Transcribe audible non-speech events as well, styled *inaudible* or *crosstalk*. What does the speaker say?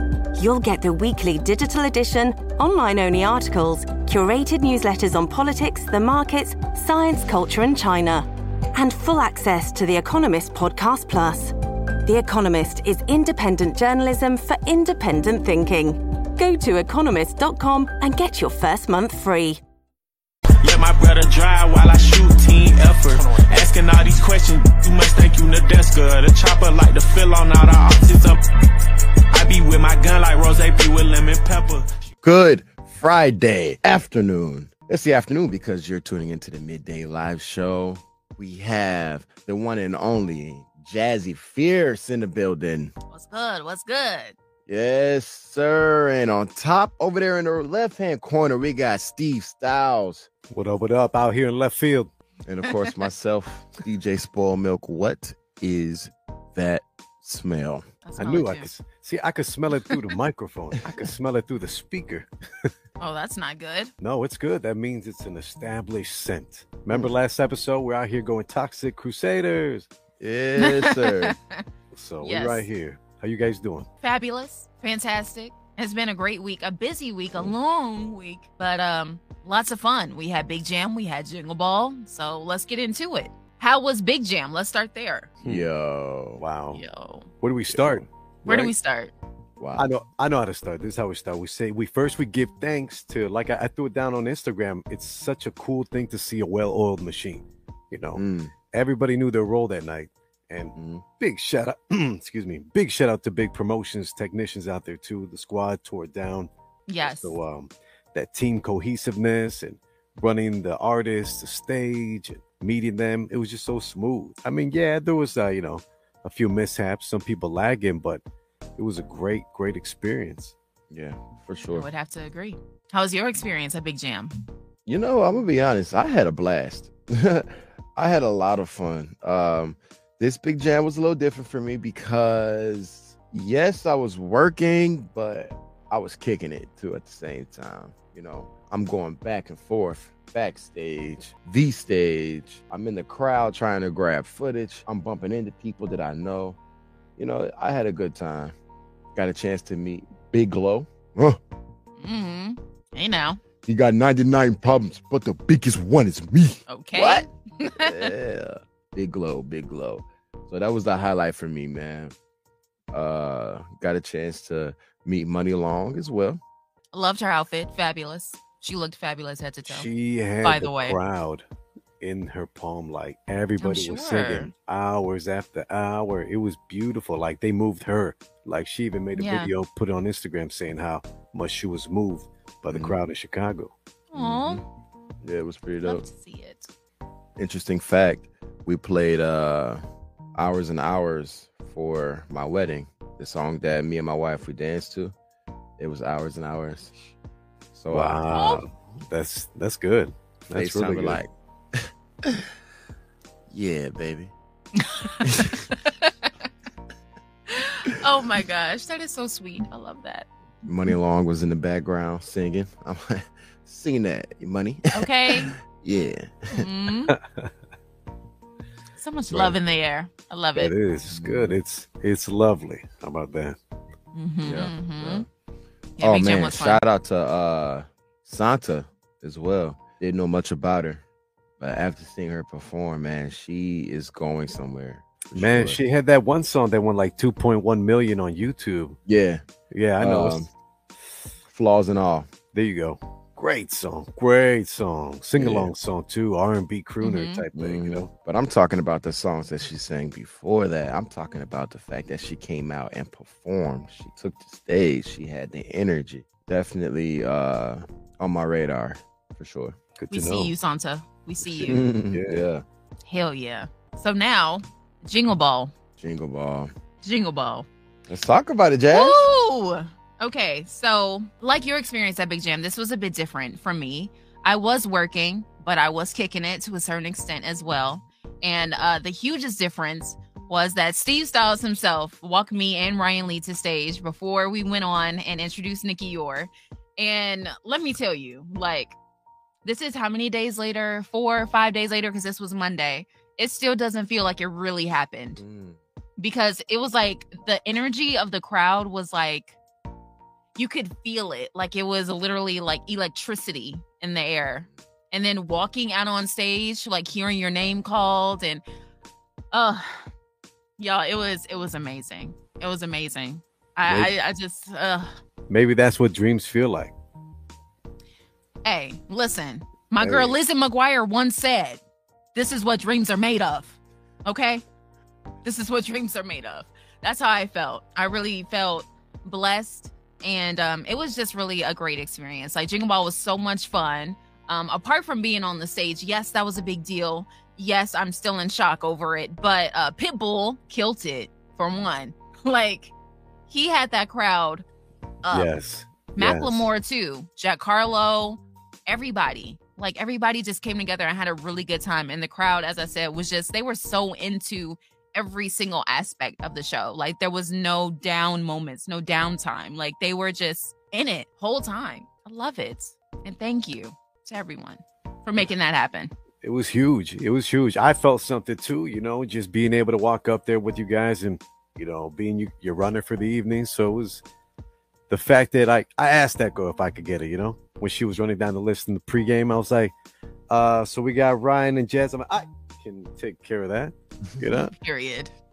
You'll get the weekly digital edition, online only articles, curated newsletters on politics, the markets, science, culture, and China, and full access to The Economist Podcast Plus. The Economist is independent journalism for independent thinking. Go to economist.com and get your first month free. Let my brother drive while I shoot team effort. Asking all these questions, you must think you Nadeska. The chopper like to fill on all the autism. I be with my gun like Rose be with lemon pepper. Good Friday afternoon. It's the afternoon because you're tuning into the midday live show. We have the one and only Jazzy Fierce in the building. What's good? What's good? Yes, sir. And on top over there in the left hand corner, we got Steve Stylez. What up, what up, out here in left field? And of course, myself, DJ Spoiled Milk. What is that smell? I knew I could see. I could smell it through the microphone. I could smell it through the speaker. *laughs* oh, that's not good. No, it's good. That means it's an established scent. Remember last episode? We're out here going toxic crusaders. Yes, *laughs* sir. so Yes. we're right here. How you guys doing? Fabulous. Fantastic. It's been a great week, a busy week, a long week, but um lots of fun. We had Big Jam, we had Jingle Ball. So let's get into it. How was Big Jam? Let's start there. Yo. Wow. Yo. Where do we start? Where do we start? Wow. I know. I know how to start. This is how we start. We say we first we give thanks to like I, I threw it down on Instagram. It's such a cool thing to see a well-oiled machine. You know, Mm, everybody knew their role that night, and mm. big shout out *clears throat* excuse me big shout out to big promotions technicians out there too the squad tore it down Yes. so um that team cohesiveness and running the artists the stage and meeting them it was just so smooth i mean yeah there was uh you know a few mishaps some people lagging but it was a great great experience Yeah, for sure. I would have to agree. How was your experience at Big Jam? You know, I'm gonna be honest. I had a blast. *laughs* I had a lot of fun. Um, this big jam was a little different for me because yes, I was working, but I was kicking it too at the same time. You know, I'm going back and forth, backstage, the stage. I'm in the crowd trying to grab footage. I'm bumping into people that I know. You know, I had a good time. Got a chance to meet Big Glow. Huh. Mm-hmm. Hey now. He got 99 problems, but the biggest one is me. Okay. What? *laughs* yeah. Big glow, big glow. So that was the highlight for me, man. Uh got a chance to meet Muni Long as well. Loved her outfit. Fabulous. She looked fabulous head to toe. she had By the, the way. crowd in her palm like everybody was singing hours after hour it was beautiful like they moved her like she even made a Yeah. video put it on instagram saying how much she was moved by the Mhm. crowd in chicago Aw. Yeah, it was pretty dope. Love to see it. Interesting fact, we played uh hours and hours for my wedding. The song that me and my wife we danced to. It was hours and hours. So uh, wow that's that's good they that's really good. like *laughs* Yeah, baby. *laughs* oh my gosh, that is so sweet. I love that. Muni Long was in the background singing. *laughs* I'm like, sing that, money. Okay. yeah. Mhm. so much Right. love in the air. I love it it. is it's good it's it's lovely how about that Mhm, Yeah, mhm. Yeah, oh man, was fun. shout out to uh Santa as well. Didn't know much about her, but after seeing her perform, man, she is going somewhere. man sure. she had that one song that won like 2.1 million on youtube yeah, yeah i know um, flaws and all. There you go. Great song. Great song. Sing Yeah. along song too. R and B crooner Mhm. type thing, you Mhm. know. But I'm talking about the songs that she sang before that. I'm talking about the fact that she came out and performed. She took the stage. She had the energy. Definitely uh on my radar for sure. Good We to see know. you, Santa. We see *laughs* you. yeah. Yeah. Hell yeah. So now, Jingle Ball. Jingle ball. Jingle Ball. Let's talk about it, Jaz. Woo! Okay, so like your experience at Big Jam, this was a bit different for me. I was working, but I was kicking it to a certain extent as well. And uh, the hugest difference was that Steve Stylez himself walked me and Ryan Lee to stage before we went on and introduced Nicky Youre. And let me tell you, like, this is how many days later? Four or five days later, because this was Monday. It still doesn't feel like it really happened Mm. because it was like the energy of the crowd was like you could feel it. Like it was literally like electricity in the air. And then walking out on stage like hearing your name called and uh y'all it was it was amazing. It was amazing. I Maybe- i, I just uh Maybe that's what dreams feel like. hey listen my girl Hey. lizzie mcguire once said this is what dreams are made of. Okay? This is what dreams are made of. That's how i felt. I really felt blessed and um it was just really a great experience. Like jingle ball was so much fun. Um apart from being on the stage yes that was a big deal. Yes i'm still in shock over it but uh pitbull killed it for one. *laughs* Like he had that crowd up. Yes. Macklemore too, Jack Harlow, everybody. Like everybody just came together and had a really good time. And the crowd, as I said, was just they were so into every single aspect of the show. Like there was no down moments, no downtime. Like they were just in it whole time. I love it. And thank you to everyone for making that happen. It was huge. It was huge. I felt something too, you know, just being able to walk up there with you guys and, you know, being you, your runner for the evening. So it was the fact that I, I asked that girl if I could get her, you know, when she was running down the list in the pregame, I was like, uh, so we got Ryan and Jaz. I'm like, I can take care of that. You know? *laughs* Period.